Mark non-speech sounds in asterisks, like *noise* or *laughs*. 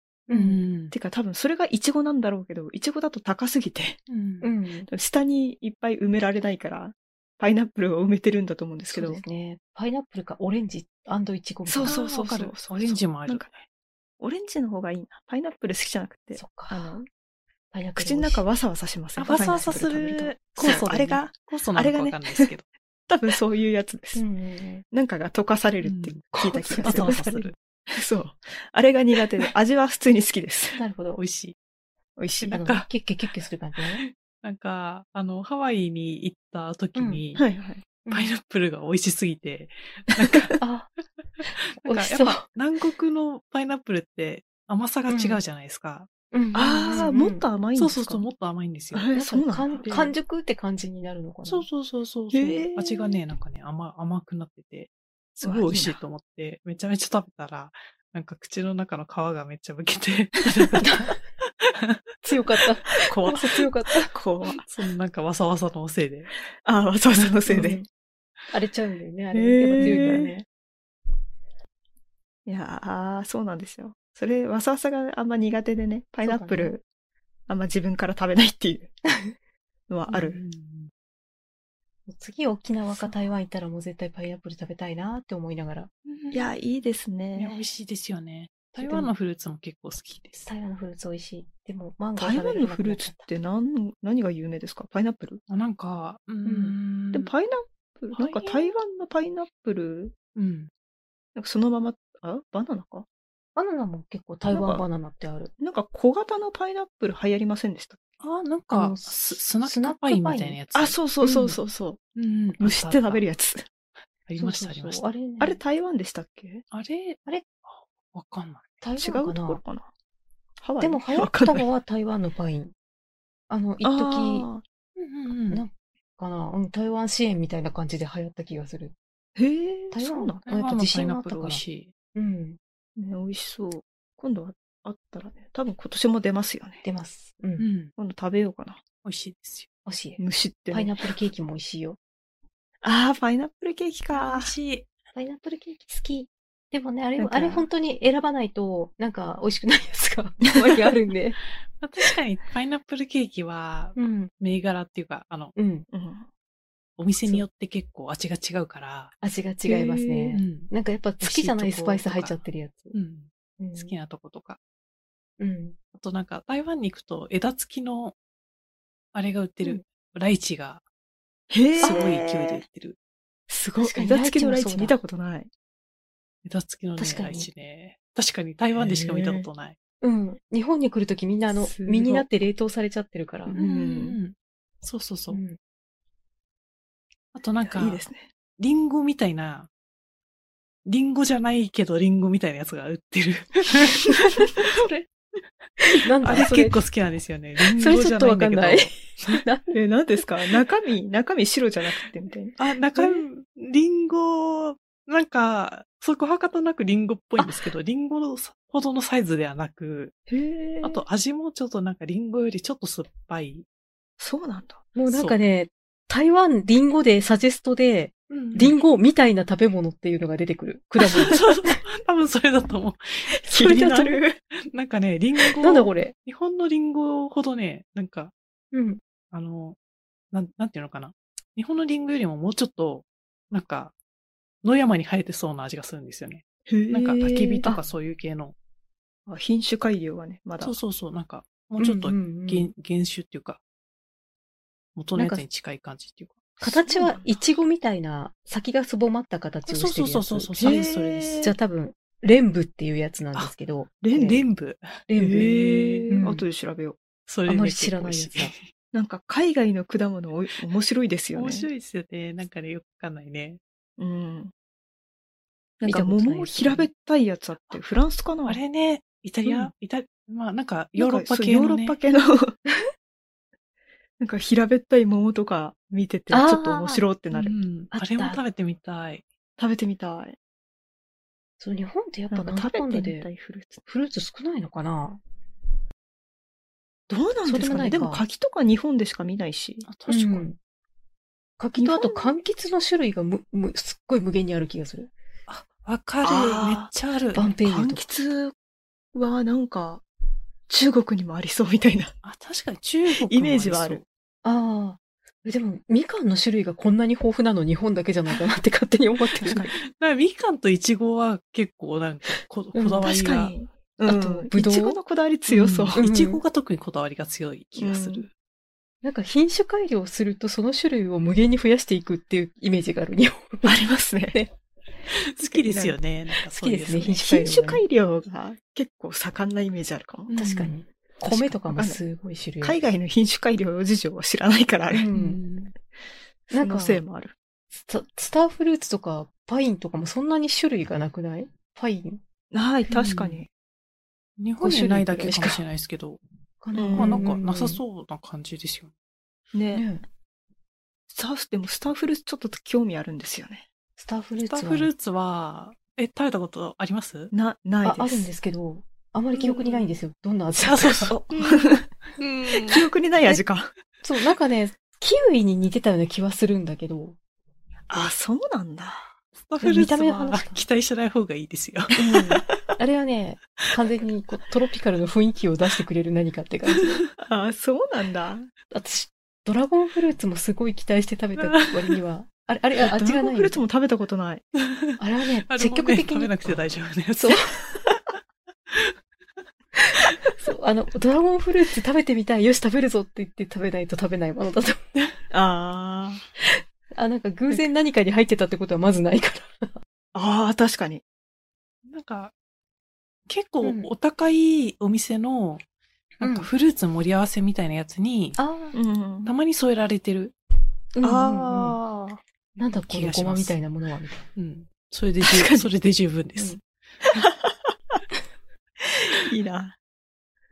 ううんて。か多分それがイチゴなんだろうけど、イチゴだと高すぎて、 *laughs* うんうん。下にいっぱい埋められないから、パイナップルを埋めてるんだと思うんですけそうどで、すね。パイナップルかオレンジイチゴみたいな。そうそうそうあーわかるそうオレンジもあるなんかオレンジの方がいいな。パイナップル好きじゃなくて、そっあか。の、パイナップル口の中わさわさしませんあ、わさわさすパイナップル食べると。酵素そうあれが、酵素なのかわかんないですけど。多分そういうやつで美味しい。すう。んうんなんかが溶かされるって聞いた気がわすさるわさする。 *laughs* そう。あれが苦手で、味は普通に好きですう。ん。なるほど美。味しい。美味しい。あなんのか、キュッキュッキュッキュする感じね。なんか、あの、ハワイに行った時に、はいはい。パイナップルが美味しすぎて、あ、な美んか味やしっそう。ぱ南国のパイナップルって甘さが違うじゃないですか。ああ、もっと甘いんそうですそかうそう、もっと甘いんですよ。えーそうなんだ完完熟って感じになるのかな。そうそうそうそうそう、へー味がね、なんかね、甘、甘くなってて、すごい美味しいと思って、めちゃめちゃ食べたら、なんか口の中の皮がめっちゃむけ *laughs* て、強かった。怖酵素強かった。 *laughs* こう、そのなんかわさわさのせいで。ああ、そうそのせいうんうでん。。荒れちゃうんだよね、あへれ。ーやっぱ強いからね。いやー、そうなんですよ。それ、わさわさがあんま苦手でね、パイナッそプうル、あんま自分から食べないっ *laughs* ていうのはあうんうる。ん次沖縄か台湾行ったらもう絶対パイナップル食べたいなって思いながら。うん。いや、いいですね、美ね。味しいですよね。台湾のフルーツも結構好きです。台湾のフルーツ美味しい。でもマンゴー台食べ湾れのなくフなルっーちツゃっったて何、何が有名ですかパイナップルあなんか、うーん。で、パイナップル、なんかパイ台湾のパイナップル、うん。なんかそのまま、あバナナかバナナも結構台湾バナナってある。なんか小型のパイナップル流行りませんでしたあ、なんあかのス、ススナックパインみたいなやつ。あ、そうそうそうそうそう。う。うんうん。蒸しって食べるやつ。やつ。ありました、ありました。あれね、あれ台湾でしたっけあれあれわかんない。台違湾うとかころなかなハワイでも流行っわかたんないのは台湾のパイン。あの、一時あうんうなんかな、うん、台湾支援みたいな感じで流行った気がする。ーへえ、台そう湾なんだの、台湾のパイナップル美味しい。うん、ね。美味しそう。今度はあったらね、多分今年も出ますよね。出ます。うん、う美ん。今度食べようかな。美味しいですよ。味しい。蒸しってパイね。ナップルケーキも美味しいよ。あー、パイナップルケーキ美か味。しい。パイナップルケーキ好き。でもね、あれ、なんかあれ本当に選ばないと、なんか美味しくないですかたまにあるんで。まあ確かに、パイナップルケーキは、うん。銘柄っていうか、あの、うん。うん。お店によって結構味が違うから、味が違いますううね。ん。なんかやっぱ好きじゃないスパイス入っちゃってるやつ。うん。うん好き。なとことか。うん。あとなんか、台湾に行くと、枝付きの、あれが売ってうる。ライチが、へえ。すごい勢いで売ってる。すごい確か。に枝付きのライライチもそうチだ見たことない。枝付きのね確かにライチね。確かに、台湾でしか見たことない。うん。日本に来るときみんなあの、すごい身になって冷凍されちゃってるから。ううんんうん。そうそうそうう。んあとなんかいい、ですね。リンゴみたいな、リンゴじゃないけどリンゴみたいなやつが売って *laughs* る。それ。なんあだれそれ結構好きなんですよね。リンそれゴちじょゃっとないわんかだんけどな。い。え、何ですか中身、中身白じゃなくてみたいな。あ、中身、リンゴ、なんか、そこはかとなくリンゴっぽいんですけど、リンゴのほどのサイズではなく、へえ。あ、と味もちょっとなんかリンゴよりちょっと酸っぱい。そうなんだ。もうなんかね、台湾リンゴでサジェストで、リゴ *laughs* ンゴみたいな食べ物っていうのが出てくる。果物。そうそう。多分それだと *laughs* 思う。気になる。なんかね、リンゴ。なんだこれ日本のリンゴほどね、なんか、うん。あの、なん、なんていうのかな。日本のリンゴよりももうちょっと、なんか、野山に生えてそうな味がするんですよね。なんか焚き火とかそういう系の。あ品種改良はね、まだそう。そうそう、なんか、もうちょっとうん原、うんうん原種っていうか、元のやつに近い感じっていうか。形はイチゴみたいな、先がすぼまった形をしてるやつ。そうそうそうそそうう、そそれれそれですそれでですす。じゃあ多分、レンブっていうやつなんですけど、レンレンブ。レンブ。へえ、うん後で調べよう。それあまり知らないやつだ。なんか海外の果物おい面白いですよね。面白いですよね。なんかね、よくわかんないね。うん。なん見かたことないですね桃平べったいやつあって、フランスかなあれね、イタリア、うんイタリア、まあなんかなヨんーかロッパそう系の、ね。ヨーロッパ系の。 *laughs* なんか平べったい桃とか見てて、ちあーょっと面白ってなる。うん。あったあれも食べてみたい。食べてみたい。そう、日本ってやっぱななんんかだかんだ食べてみたで、いフルーツ。フルーツ少ないのかなどうなんでそうすでかもなねいでかも柿とか日本でしか見ないし。確かに。うん柿とあと柑橘の種類がむ、む、すっごい無限にある気がする。あ、わかるあ。ーめっちゃある。バンペイユ柑とか。橘はなんか、中国にもありそうみたいな。あ、確かに中国もりそうイメージはある。ああ。えでも、みかんの種類がこんなに豊富なの日本だけじゃないかなって勝手に思ってる。なんかみかんといちごは結構なんかここだわり確が。かに。うん、あとぶどういちごのこだわり強そう。うんいちごが特にこだわりが強い気がする。なんか品種改良するとその種類を無限に増やしていくっていうイメージがある日本。あります *laughs* ね。好きですよね。なんかそういう好きですね品品品種種改改良が結構盛んなイメージあるかも。うん確かに。確かに米とかもすごい種類ある。海外の品種改良事情は知らないから、あれ。う種。ん。なそんかのせいもある。スタスターフルーツとかパインとかもそんなに種類がなくないパインはい、確かに。日本にないだけかもしれないですけど、かな、うんまあなんかなさそうな感じですよね。うね。ね。スターフ、でもスターフルーツちょっと興味あるんですよね。スターフルースツタはーフルーツは、え、食べたことありますな、ないであす。あるん *laughs* ですけど、あまり記憶にないんですよ。どんな味だあ、ったそうかそう。うん *laughs* 記憶にない味か。そう、なんかね、キウイに似てたような気はするんだけど、あ、そうなんだ。スターフルー見ツた目の話はか *laughs* 期待しない方がいいですよ。あれはね、完全にこうトロピカルの雰囲気を出してくれる何かって感じ。あ、そうなんだ。私、ドラゴンフルーツもすごい期待して食べた割には、あれ、あれ、あド味がラゴなンいフルーツも食べたことない。あれはねあ、れ積もね極的食べになくて大丈夫なやつそう。そう、あの、ドラゴンフルーツ食べてみたい、よし食べるぞって言って食べないと食べないものだと。あー。あ、なんか偶然何かに入ってたってことはまずないから。あー、確かに。なんか、結構うんお高いお店の、なんうかんフルーツ盛り合わせみたいなやつに、あうんたまに添えられてる。あああー。なんだこ気のがしごますまみたいなものはみたいうん。それで十確かにそれで十分です。 *laughs* いいな。